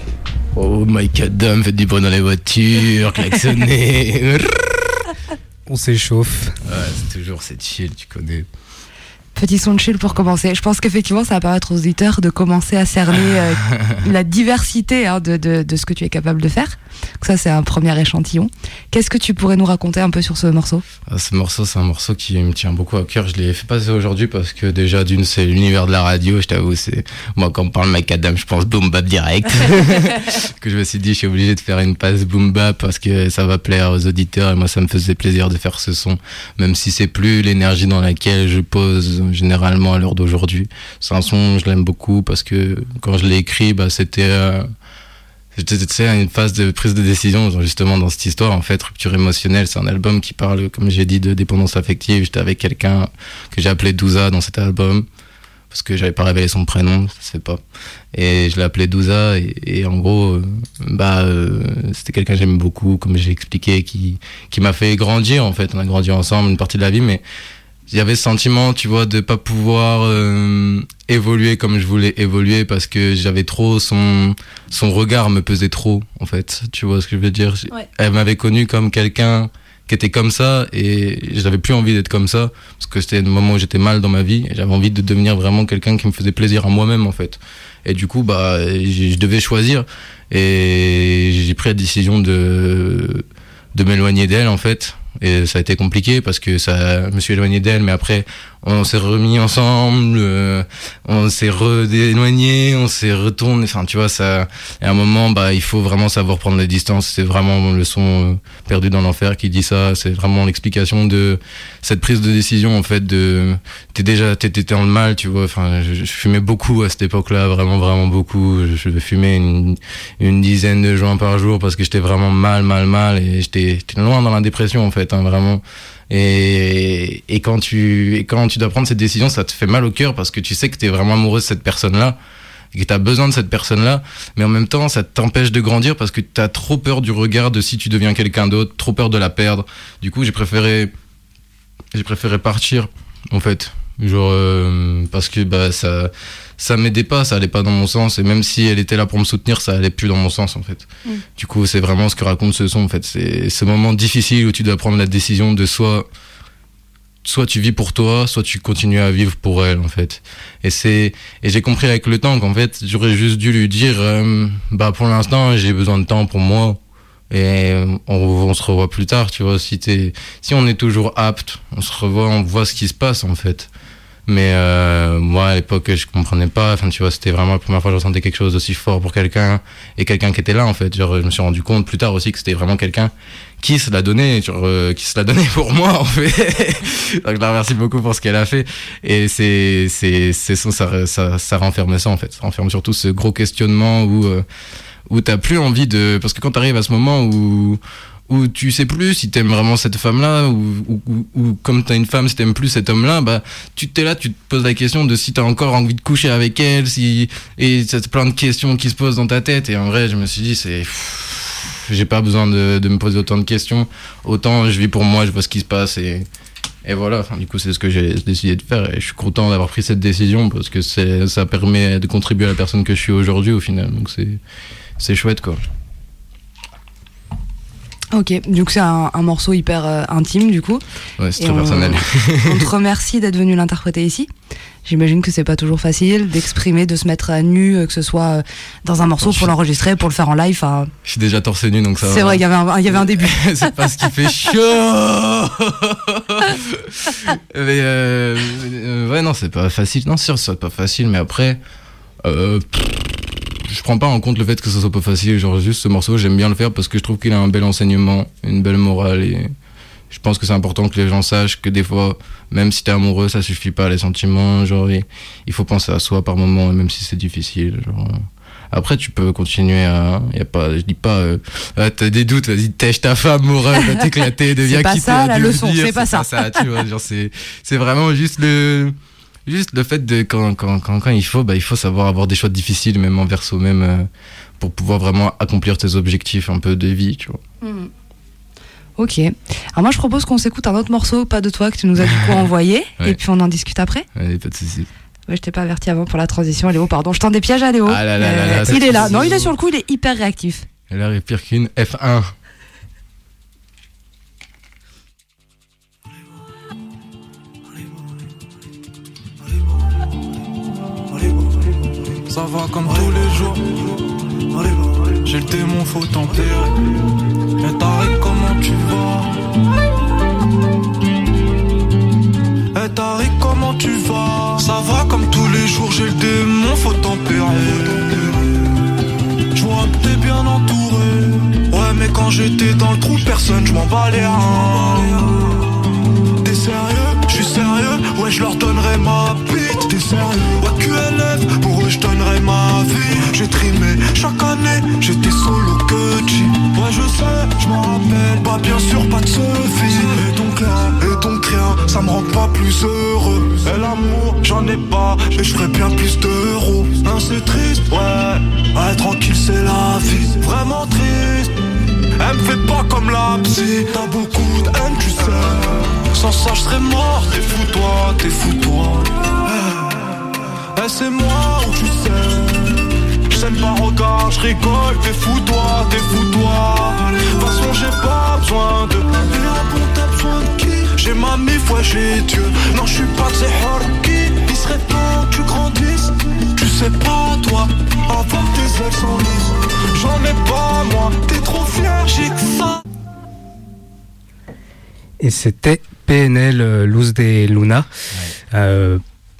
Mike Adam fait du bruit dans les voitures, klaxonner. ouais, On s'échauffe. c'est toujours c'est chill, tu connais. Petit son de chill pour commencer. Je pense qu'effectivement, ça va permettre aux auditeurs de commencer à cerner euh, la diversité hein, de, de, de ce que tu es capable de faire. Donc ça, c'est un premier échantillon. Qu'est-ce que tu pourrais nous raconter un peu sur ce morceau? Ah, ce morceau, c'est un morceau qui me tient beaucoup à cœur. Je l'ai fait passer aujourd'hui parce que déjà, d'une, c'est l'univers de la radio. Je t'avoue, c'est moi quand on parle Mike Adam, je pense boom bap direct. que je me suis dit, je suis obligé de faire une passe boom bap parce que ça va plaire aux auditeurs et moi, ça me faisait plaisir de faire ce son, même si c'est plus l'énergie dans laquelle je pose généralement à l'heure d'aujourd'hui. C'est je l'aime beaucoup parce que quand je l'ai écrit, bah, c'était euh, une phase de prise de décision, justement, dans cette histoire, en fait, Rupture émotionnelle, c'est un album qui parle, comme j'ai dit, de dépendance affective. J'étais avec quelqu'un que j'ai appelé Douza dans cet album, parce que j'avais pas révélé son prénom, je sais pas. Et je l'ai appelé Douza, et, en gros, euh, bah, euh, c'était quelqu'un que j'aime beaucoup, comme j'ai expliqué, qui, qui m'a fait grandir, en fait. On a grandi ensemble une partie de la vie, mais il y avait ce sentiment, tu vois, de pas pouvoir euh, évoluer comme je voulais évoluer parce que j'avais trop son son regard me pesait trop en fait. Tu vois ce que je veux dire? Ouais. Elle m'avait connu comme quelqu'un qui était comme ça et j'avais plus envie d'être comme ça parce que c'était le moment où j'étais mal dans ma vie et j'avais envie de devenir vraiment quelqu'un qui me faisait plaisir à moi-même en fait. Et du coup bah je je devais choisir et j'ai pris la décision de de m'éloigner d'elle en fait. Et ça a été compliqué parce que ça, je me suis éloigné d'elle, mais après, on s'est remis ensemble, euh, on s'est redéloigné, on s'est retourné. Enfin, tu vois, ça. À un moment, bah, il faut vraiment savoir prendre les distances. C'est vraiment le son euh, perdu dans l'enfer qui dit ça. C'est vraiment l'explication de cette prise de décision en fait. De, t'es déjà, t'étais dans le mal, tu vois. Enfin, je, fumais beaucoup à cette époque-là, vraiment, vraiment beaucoup. Je, je fumais une, une dizaine de joints par jour parce que j'étais vraiment mal, mal, mal et j'étais loin dans la dépression en fait, hein, vraiment. Et, et quand tu quand tu dois prendre cette décision, ça te fait mal au cœur parce que tu sais que tu es vraiment amoureux de cette personne-là et que tu as besoin de cette personne-là, mais en même temps, ça t'empêche de grandir parce que tu as trop peur du regard de si tu deviens quelqu'un d'autre, trop peur de la perdre. Du coup, j'ai préféré j'ai préféré partir en fait, genre euh, parce que bah ça ça m'aidait pas, ça allait pas dans mon sens et même si elle était là pour me soutenir, ça allait plus dans mon sens en fait. Mm. Du coup, c'est vraiment ce que raconte ce son en fait, c'est ce moment difficile où tu dois prendre la décision de soit soit tu vis pour toi, soit tu continues à vivre pour elle en fait. Et c'est et j'ai compris avec le temps qu'en fait, j'aurais juste dû lui dire euh, bah pour l'instant, j'ai besoin de temps pour moi et on, on se revoit plus tard, tu vois, si t'es si on est toujours apte, on se revoit, on voit ce qui se passe en fait. Mais euh, moi, à l'époque, je comprenais pas. Enfin, tu vois, c'était vraiment la première fois que je ressentais quelque chose d'aussi fort pour quelqu'un et quelqu'un qui était là, en fait. Genre, je me suis rendu compte plus tard aussi que c'était vraiment quelqu'un qui se l'a donné, genre, euh, qui se l'a donné pour moi, en fait. Donc, je la remercie beaucoup pour ce qu'elle a fait. Et c'est, c'est, c'est ça, ça, ça, renferme ça, en fait. Ça renferme surtout ce gros questionnement où, euh, où t'as plus envie de, parce que quand t'arrives à ce moment où, où tu sais plus si t'aimes vraiment cette femme-là ou, ou, ou, ou comme t'as une femme, si t'aimes plus cet homme-là, bah tu t'es là, tu te poses la question de si t'as encore envie de coucher avec elle, si et c'est plein de questions qui se posent dans ta tête. Et en vrai, je me suis dit c'est j'ai pas besoin de, de me poser autant de questions. Autant je vis pour moi, je vois ce qui se passe et et voilà. Enfin, du coup, c'est ce que j'ai décidé de faire et je suis content d'avoir pris cette décision parce que ça permet de contribuer à la personne que je suis aujourd'hui au final. Donc c'est c'est chouette quoi. Ok, du coup c'est un, un morceau hyper euh, intime du coup. Ouais, c'est très on- personnel. on te remercie d'être venu l'interpréter ici. J'imagine que c'est pas toujours facile d'exprimer, de se mettre à nu, euh, que ce soit euh, dans un morceau pour l'enregistrer, pour le faire en live. Enfin, Je suis déjà torse nu donc ça. c'est vrai, il y avait un, il y avait un début. c'est parce qu'il fait chaud. mais euh, euh, ouais non c'est pas facile. Non sûr c'est pas facile mais après euh, pff, je prends pas en compte le fait que ce soit pas facile. Genre juste ce morceau j'aime bien le faire parce que je trouve qu'il a un bel enseignement, une belle morale et je pense que c'est important que les gens sachent que des fois même si t'es amoureux ça suffit pas les sentiments genre il, faut penser à soi par moment même si c'est difficile genre. Après, tu peux continuer à. Y a pas, je dis pas, euh, ah, t'as des doutes, vas-y, tèche ta femme, Morin, va t'éclater, deviens pas qui ça, t'es à la leçon, c'est pas ça. tu vois, genre, c'est, c'est vraiment juste le, juste le fait de, quand, quand, quand, quand il faut, bah, il faut savoir avoir des choix difficiles, même envers soi-même, euh, pour pouvoir vraiment accomplir tes objectifs un peu de vie, tu vois. Hmm. Ok. Alors moi je propose qu'on s'écoute un autre morceau, pas de toi, que tu nous as du coup envoyé, Ouais. et puis on en discute après. Allez, pas de soucis. Ouais, je t'ai pas averti avant pour la transition, Léo, pardon. Je tends des pièges à Léo. Ah là là là là, il est là. Non, il est sur le coup, il est hyper réactif. Elle arrive pire qu'une F1. Ça va comme tous les jours. J'ai le démon, faut tempérer. Et Tariq, comment tu vas? Et Tariq, comment tu vas? Ça va comme tous les jours, j'ai le démon, faut tempérer. Je vois que t'es bien entouré. Ouais, mais quand j'étais dans le trou, personne, je m'en les. T'es sérieux? Suis sérieux Ouais je leur donnerai ma bite. T'es sérieux Ouais QLF Pour eux je donnerai ma vie. J'ai trimé chaque année J'étais solo que G. Ouais je sais je m'en rappelle. Pas bien sûr pas de ce vie Et donc là Et donc rien Ça me rend pas plus heureux. Et l'amour j'en ai pas Et je ferais bien plus d'euros. Hein c'est triste Ouais. Ouais tranquille c'est la vie. Vraiment triste. Elle me fait pas comme la psy. T'as beaucoup de Sans ça je serais mort. T'es fou toi, t'es fou toi. Eh, eh, c'est moi ou tu sais. J'aime pas regard, je rigole. T'es fou toi, t'es fou toi. De toute façon j'ai pas besoin de Mais bon t'as qui? J'ai ma mif, ouais j'ai Dieu. Non je suis pas de ces harkis. Il serait temps que tu grandisses. Tu sais pas toi Avant que tes ailes s'enlisent. J'en ai pas moi. T'es trop fier, j'ai que ça. Et c'était PNL euh, Luz de Luna. Euh,